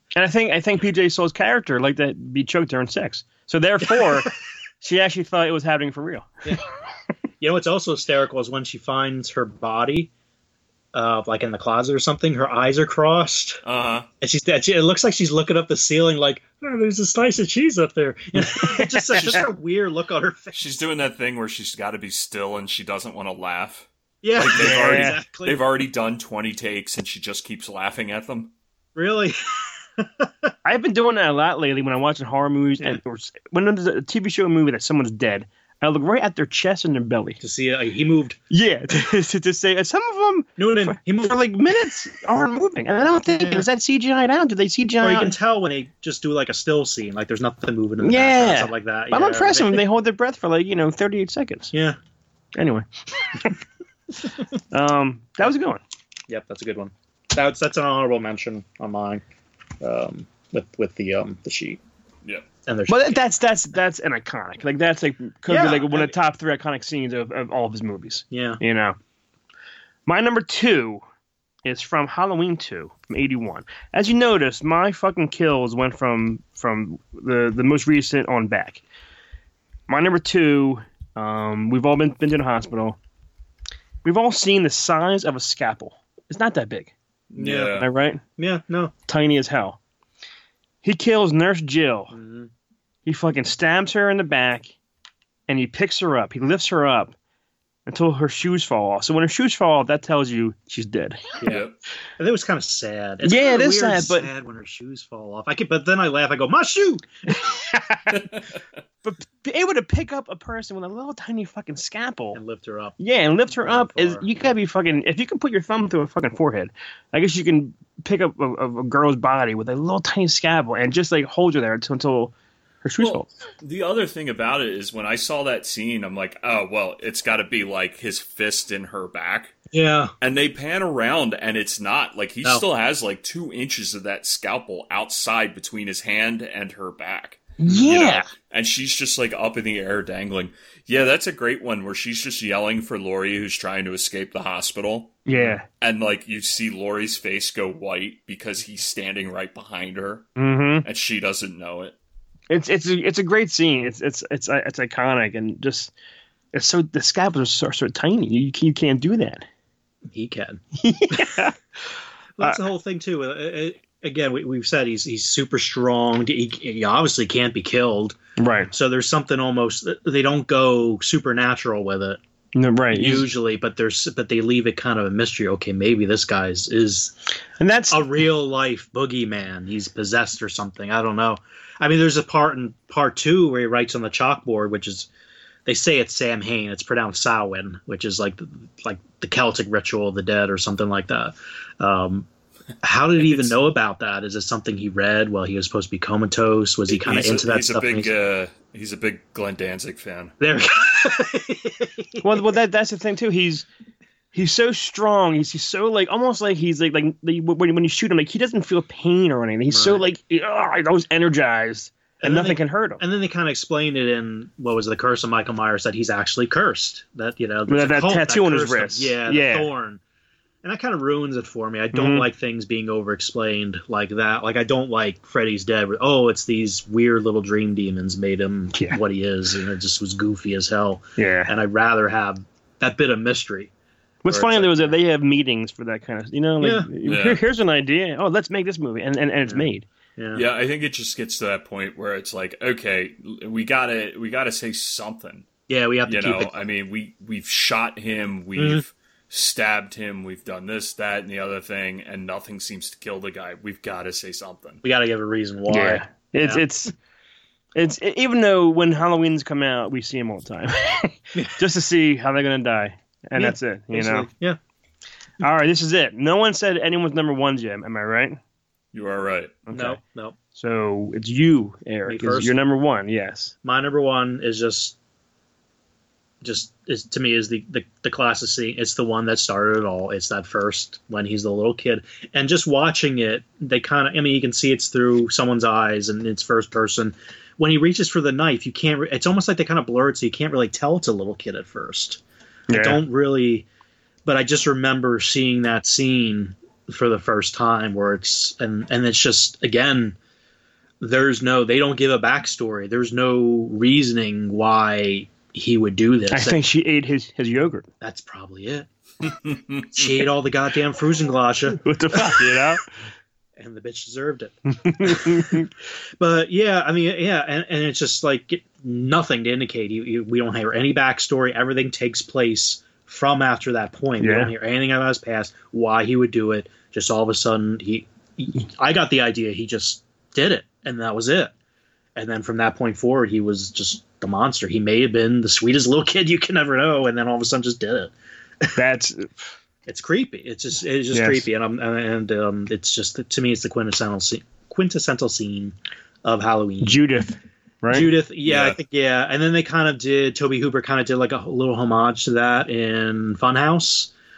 And I think I think PJ Soul's character liked to be choked during sex. So therefore, she actually thought it was happening for real. You know what's also hysterical is when she finds her body, uh, like in the closet or something. Her eyes are crossed, Uh huh. and she's that. She, it looks like she's looking up the ceiling, like oh, there's a slice of cheese up there. It's just, a- just a weird look on her face. She's doing that thing where she's got to be still and she doesn't want to laugh. Yeah, Like, they've already- exactly. They've already done 20 takes and she just keeps laughing at them. really, I've been doing that a lot lately when I'm watching horror movies and or s- when there's a TV show or movie that someone's dead. I look right at their chest and their belly. to see like, he moved. Yeah, to, to say and some of them Noonan, he moved. for like minutes aren't moving, and I don't think is that CGI down. Do they CGI? Or you out? can tell when they just do like a still scene, like there's nothing moving in the Yeah. background, stuff like that. I'm Yeah. impressed when they hold their breath for like you know 38 seconds. Yeah, Anyway, um, that was a good one. Yep, that's a good one. That's that's an honorable mention on mine, um, with with the um the sheet. Yeah. and there's But that's that's that's an iconic. Like that's like could Yeah, be like one I- of the top three iconic scenes of, of all of his movies. yeah. You know, my number two is from Halloween two from eighty one. As you notice, my fucking kills went from from the the most recent on back. My number two, um, we've all been been to the hospital. We've all seen the size of a scalpel. It's not that big. Yeah. Am I right? Yeah, no. Tiny as hell. He kills Nurse Jill. Mhm. He fucking stabs her in the back and he picks her up. He lifts her up until her shoes fall off. So when her shoes fall off, that tells you she's dead. Yeah. And it was kind of sad. Yeah, kinda it is weird and sad, but- when her shoes fall off. I can, but then I laugh. I go, my shoe. But be able to pick up a person with a little tiny fucking scalpel. And lift her up. Yeah, and lift her up is Far. you gotta be fucking if you can put your thumb through a fucking forehead, I guess you can pick up a, a, a girl's body with a little tiny scalpel and just like hold her there until, until her shoes Well, fall. The other thing about it is when I saw that scene, I'm like, oh, well, it's got to be like his fist in her back. Yeah, And they pan around and it's not. Like, he No. still has like two inches of that scalpel outside between his hand and her back. Yeah. you know, and she's just like up in the air dangling. Yeah, that's a great one where she's just yelling for Lori who's trying to escape the hospital. Yeah. And like you see Lori's face go white because he's standing right behind her Mm-hmm. and she doesn't know it. it's it's a, it's a great scene. It's it's it's uh, it's iconic and just it's so the scalpels are so, so tiny. You, you can't do that. he can. yeah. Well, that's the whole thing too. Uh, uh, again, we, we've said he's he's super strong. He, he obviously can't be killed. Right. So there's something almost they don't go supernatural with it No, right. usually, but there's but they leave it kind of a mystery. Okay, maybe this guy's is and that's a real life boogeyman. He's possessed or something. I don't know. I mean, there's a part in part two where he writes on the chalkboard, which is they say it's Sam Hain. It's pronounced Samhain, which is like the, like the Celtic ritual of the dead or something like that. Um, how did he even It's- know about that? Is it something he read while he was supposed to be comatose? Was he kind of He's a- into that he's stuff? A when big, he's- uh, he's a big Glenn Danzig fan. there. well, well that that's the thing too. He's he's so strong. He's, he's so like almost like he's like like, like when, when you shoot him, like he doesn't feel pain or anything. He's so Right. like "Ugh," like, always energized, and, And then nothing they- can hurt him. And then they kind of explain it in what was it, the curse of Michael Myers that he's actually cursed. That you know That- there's a that cult tattoo on his cursed him. wrist. Yeah, Yeah. the thorn. And that kind of ruins it for me. I don't Mhm. like things being over-explained like that. Like I don't like Freddy's dead. with, Oh, it's these weird little dream demons made him Yeah. what he is, and it just was goofy as hell. yeah. And I'd rather have that bit of mystery. What's or funny it's though is that they have meetings for that kind of you know like Yeah. Here, Yeah. here's an idea. Oh, let's make this movie, and and, and it's Yeah. made. Yeah. Yeah, I think it just gets to that point where it's like, okay, we gotta we gotta say something. Yeah, we have to You keep know, it. I mean, we we've shot him, we've stabbed him, we've done this, that, and the other thing, and nothing seems to kill the guy. We've got to say something. We got to give a reason why. Yeah. It's Yeah. it's it's it, even though when Halloween's come out, we see them all the time, just to see how they're gonna die, and Yeah, that's it. You know. Basically, Yeah. All right, this is it. No one said anyone's number one's yet. Am I right? You are right. No. No. So it's you, Eric. Me Is first? You're number one. Yes. my number one is just just is to me is the, the the classic scene it's the one that started it all it's that first when he's the little kid and just watching it they kind of i mean you can see it's through someone's eyes and it's first person when he reaches for the knife you can't re- it's almost like they kind of blurred so you can't really tell it's a little kid at first Yeah. i don't really but i just remember seeing that scene for the first time where it's and and it's just again there's no they don't give a backstory there's no reasoning why he would do this I think she ate his his yogurt. that's probably it she ate all the goddamn frusenglasche What the fuck, you know? and the bitch deserved it but yeah i mean yeah and, and it's just like it- nothing to indicate you, you, we don't hear any backstory everything takes place from after that point we Yeah. don't hear anything about his past why he would do it just all of a sudden he, he i got the idea he just did it and that was it and then from that point forward he was just the monster he may have been the sweetest little kid you can ever know and then all of a sudden just did it That's it's creepy it's just it's just Yes. creepy and i'm and, and um it's just to me it's the quintessential scene quintessential scene of halloween Judith, right? Judith, yeah, Yeah. I think yeah, and then they kind of did. Toby Hooper kind of did like a little homage to that in Funhouse,